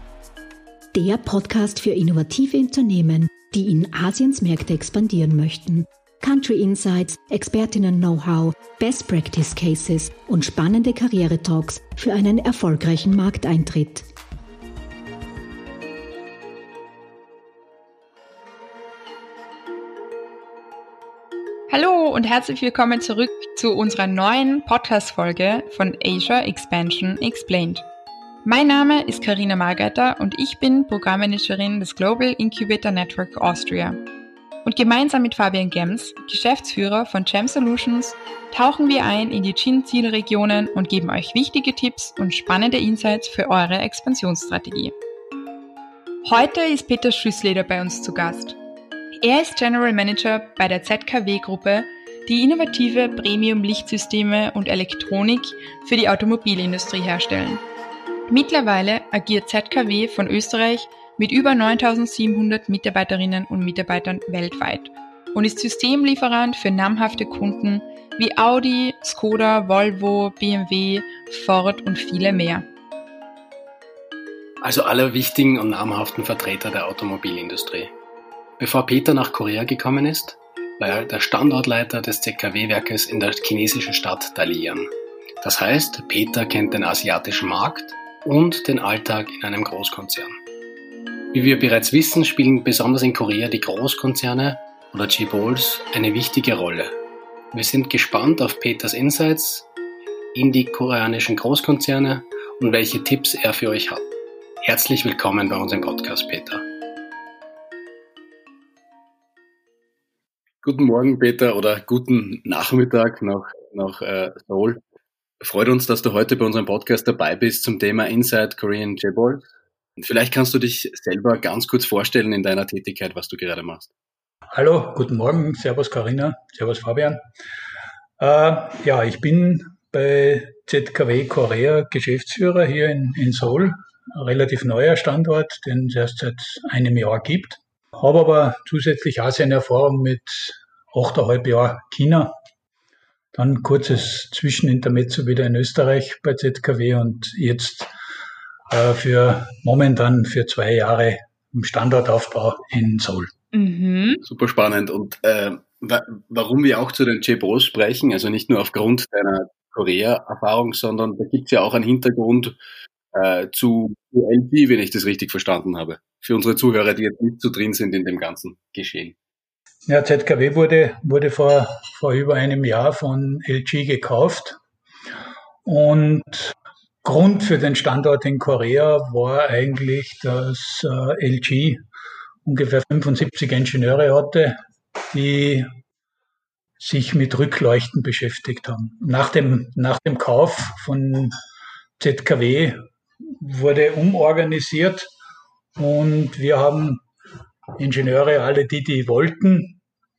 Der Podcast für innovative Unternehmen, die in Asiens Märkte expandieren möchten. Country Insights, Expertinnen-Know-how, Best Practice Cases und spannende Karriere-Talks für einen erfolgreichen Markteintritt. Hallo und herzlich willkommen zurück zu unserer neuen Podcast-Folge von Asia Expansion Explained. Mein Name ist Karina Margater und ich bin Programmmanagerin des Global Incubator Network Austria. Und gemeinsam mit Fabian Gems, Geschäftsführer von Gem Solutions, tauchen wir ein in die Chin-Zielregionen und geben euch wichtige Tipps und spannende Insights für eure Expansionsstrategie. Heute ist Peter Schüssleder bei uns zu Gast. Er ist General Manager bei der ZKW-Gruppe, die innovative Premium-Lichtsysteme und Elektronik für die Automobilindustrie herstellen. Mittlerweile agiert ZKW von Österreich mit über 9700 Mitarbeiterinnen und Mitarbeitern weltweit und ist Systemlieferant für namhafte Kunden wie Audi, Skoda, Volvo, BMW, Ford und viele mehr. Also alle wichtigen und namhaften Vertreter der Automobilindustrie. Bevor Peter nach Korea gekommen ist, war er der Standortleiter des ZKW-Werkes in der chinesischen Stadt Dalian. Das heißt, Peter kennt den asiatischen Markt und den Alltag in einem Großkonzern. Wie wir bereits wissen, spielen besonders in Korea die Großkonzerne oder Chibols eine wichtige Rolle. Wir sind gespannt auf Peters Insights in die koreanischen Großkonzerne und welche Tipps er für euch hat. Herzlich willkommen bei unserem Podcast, Peter. Guten Morgen, Peter, oder guten Nachmittag nach, nach äh, Seoul. Freut uns, dass du heute bei unserem Podcast dabei bist zum Thema Inside Korean Jebol. Vielleicht kannst du dich selber ganz kurz vorstellen in deiner Tätigkeit, was du gerade machst. Hallo, guten Morgen, Servus Karina, Servus Fabian. Äh, ja, ich bin bei ZKW Korea Geschäftsführer hier in, in Seoul. Relativ neuer Standort, den es erst seit einem Jahr gibt. Habe aber zusätzlich Asien-Erfahrung mit 8,5 Jahren China. Dann kurzes Zwischenintermezzo wieder in Österreich bei ZKW und jetzt äh, für momentan für zwei Jahre im Standortaufbau in Seoul. Mhm. Super spannend. Und äh, wa warum wir auch zu den Chebos sprechen, also nicht nur aufgrund deiner Korea-Erfahrung, sondern da gibt es ja auch einen Hintergrund äh, zu LG, wenn ich das richtig verstanden habe. Für unsere Zuhörer, die jetzt nicht so drin sind in dem ganzen Geschehen. Ja, ZKW wurde, wurde vor, vor über einem Jahr von LG gekauft. Und Grund für den Standort in Korea war eigentlich, dass äh, LG ungefähr 75 Ingenieure hatte, die sich mit Rückleuchten beschäftigt haben. Nach dem, nach dem Kauf von ZKW wurde umorganisiert und wir haben Ingenieure, alle die, die wollten,